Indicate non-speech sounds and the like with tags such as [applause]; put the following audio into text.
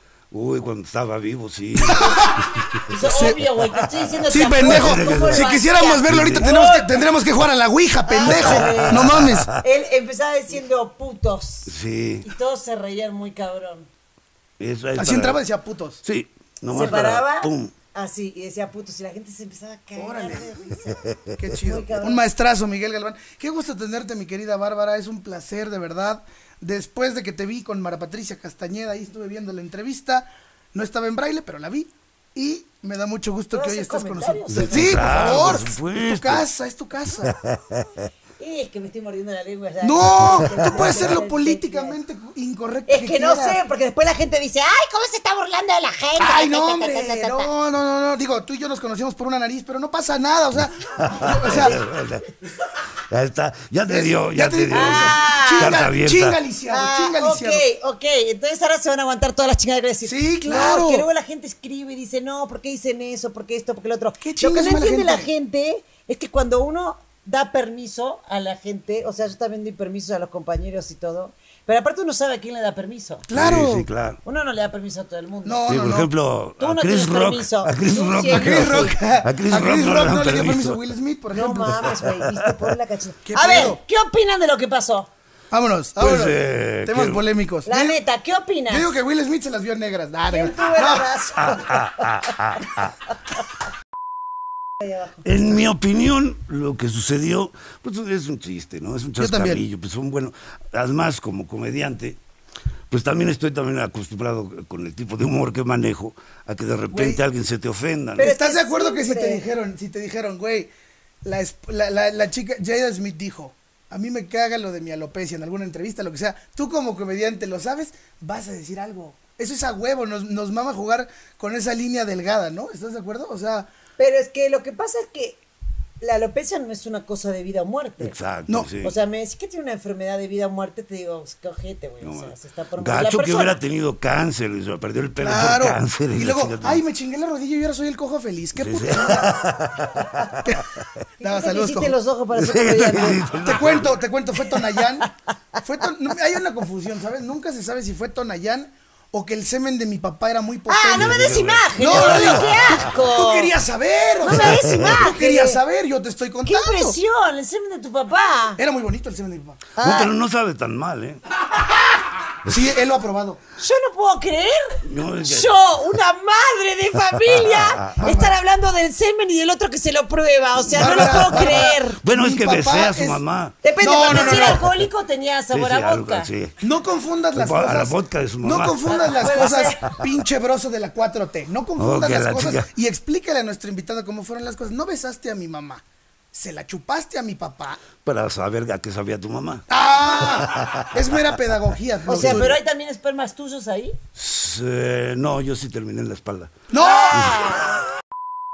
Uy, cuando estaba vivo, [laughs] sí. Dice, obvio, güey, te estoy diciendo Sí, te apoyo, pendejo. ¿cómo lo Si quisiéramos hacías? verlo ahorita, tenemos que- tendremos que jugar a la Ouija, pendejo. [laughs] güey. No mames. Ah, Él empezaba diciendo putos. Sí. Y todos se reían muy cabrón. Eso es Así para- entraba y decía putos. Sí. Nomás Se paraba para- pum. así y decía putos. Y la gente se empezaba a caer Órale. de risa. [laughs] Qué chido. Muy cabrón. Un maestrazo, Miguel Galván. Qué gusto tenerte, mi querida Bárbara. Es un placer, de verdad. Después de que te vi con Mara Patricia Castañeda, ahí estuve viendo la entrevista. No estaba en braille, pero la vi. Y me da mucho gusto ¿Puedo que hoy hacer estás con comentarios? nosotros. Sí, por Claro, favor. por es tu supuesto. casa, es [laughs] tu casa. Y es que me estoy mordiendo la lengua. ya. No, tú puedes ser lo políticamente incorrecto. Es que no quieras. sé, porque después la gente dice, ay, ¿cómo se está burlando de la gente? Ta, ta, Ay, no, ta, hombre. ta, ta, ta, ta. No, no, no, no. Digo, tú y yo nos conocíamos por una nariz, pero no pasa nada. O sea, [laughs] o sea [laughs] Ya está. Ya te dio, ya, te, dio. Ah. Carta Chinga, abierta. chinga, lisiado, chinga, Ah, ok, lisiado. ok. Entonces ahora se van a aguantar todas las chingadas que voy a decir. Sí, claro. que luego la gente escribe y dice, no, ¿por qué dicen eso? ¿Por qué esto? ¿Por qué lo otro? ¿Qué lo que chingas no mala entiende la gente? gente es que cuando uno da permiso a la gente, o sea, yo también doy permiso a los compañeros y todo, pero aparte uno sabe a quién le da permiso. Claro. Sí, sí, claro. Uno no le da permiso a todo el mundo. No, Sí, no, por no. ejemplo, Tú a no Chris tienes Rock. permiso. A Chris Tú Rock. siempre. A Chris Rock, [laughs] A Chris Rock no le dan no le dio permiso. permiso a Will Smith, por No ejemplo. mames, güey, viste, pobre la cachina. [laughs] ¿Qué A ver, pedo? ¿qué opinan de lo que pasó? Vámonos, Pues, vámonos. eh, Temas que- polémicos. La Yo- neta, ¿qué opinas? Yo digo que Will Smith se las vio negras. Nah, no. Ah, ¿Quién tuvo [laughs] la No, razón? [laughs] En mi opinión, lo que sucedió, pues es un chiste, ¿no? Es un Yo también. chascarrillo, pues un bueno. Además, como comediante, pues también estoy también acostumbrado con el tipo de humor que manejo a que de repente Güey. alguien se te ofenda, ¿no? Pero- ¿Estás es de que acuerdo que si te siempre- dijeron, si te dijeron, güey, la, es- la, la- la chica, Jada Smith dijo, a mí me caga lo de mi alopecia en alguna entrevista, lo que sea, tú como comediante lo sabes, vas a decir algo. Eso es a huevo, nos, nos mama jugar con esa línea delgada, ¿no? ¿Estás de acuerdo? O sea, Pero es que lo que pasa es que la alopecia no es una cosa de vida o muerte. Exacto. No. sí. O sea, me decís que tiene una enfermedad de vida o muerte, te digo, qué ojete, güey. No, o sea, man. se está por morir la Gacho que persona. hubiera tenido cáncer, y se perdió el pelo Claro. por cáncer. Y la luego, chingada. [laughs] ay, me chingué la rodilla y ahora soy el cojo feliz. Qué Sí, puto. sí. [laughs] ¿Y [laughs] No, cómo te saludos, hiciste cojo. los ojos para ser Sí, comediante? sí, Te cuento, te cuento, fue Tonayán. Fue Ton- no, hay una confusión, ¿sabes? Nunca se sabe si fue Tonayán o que el semen de mi papá era muy potente. Ah, no me des imagen. No, no, no. ¡Qué asco! Tú querías saber. o No me sea, des Tú imágenes. querías saber, yo te estoy ¡Qué contando. impresión! El semen de tu papá. Era muy bonito el semen de mi [laughs] papá. No, pero no sabe tan mal, ¿eh? Sí, él lo ha probado. Yo no puedo creer. No, es que- Yo, una madre de [laughs] familia, estar hablando del semen y del otro que se lo prueba. O sea, no lo Bárbara, puedo creer. Bueno, Mi es que papá besé a su es- mamá. Depende, No, cuando no, no, si era no. alcohólico tenía sabor Sí, sí, a algo vodka. así. No confundas las A la cosas. vodka de su mamá. No confundas [laughs] las Puede cosas, ser. pinche broso de la 4T. No confundas Ok, las la cosas. chica. Y explícale a nuestro invitado cómo fueron las cosas. No besaste a mi mamá. Se la chupaste a mi papá. Para saber a qué sabía tu mamá. ¡Ah! Es mera pedagogía. O sea, Arturo. pero hay también espermas tuyos ahí. Eh, no, yo sí terminé en la espalda. ¡No!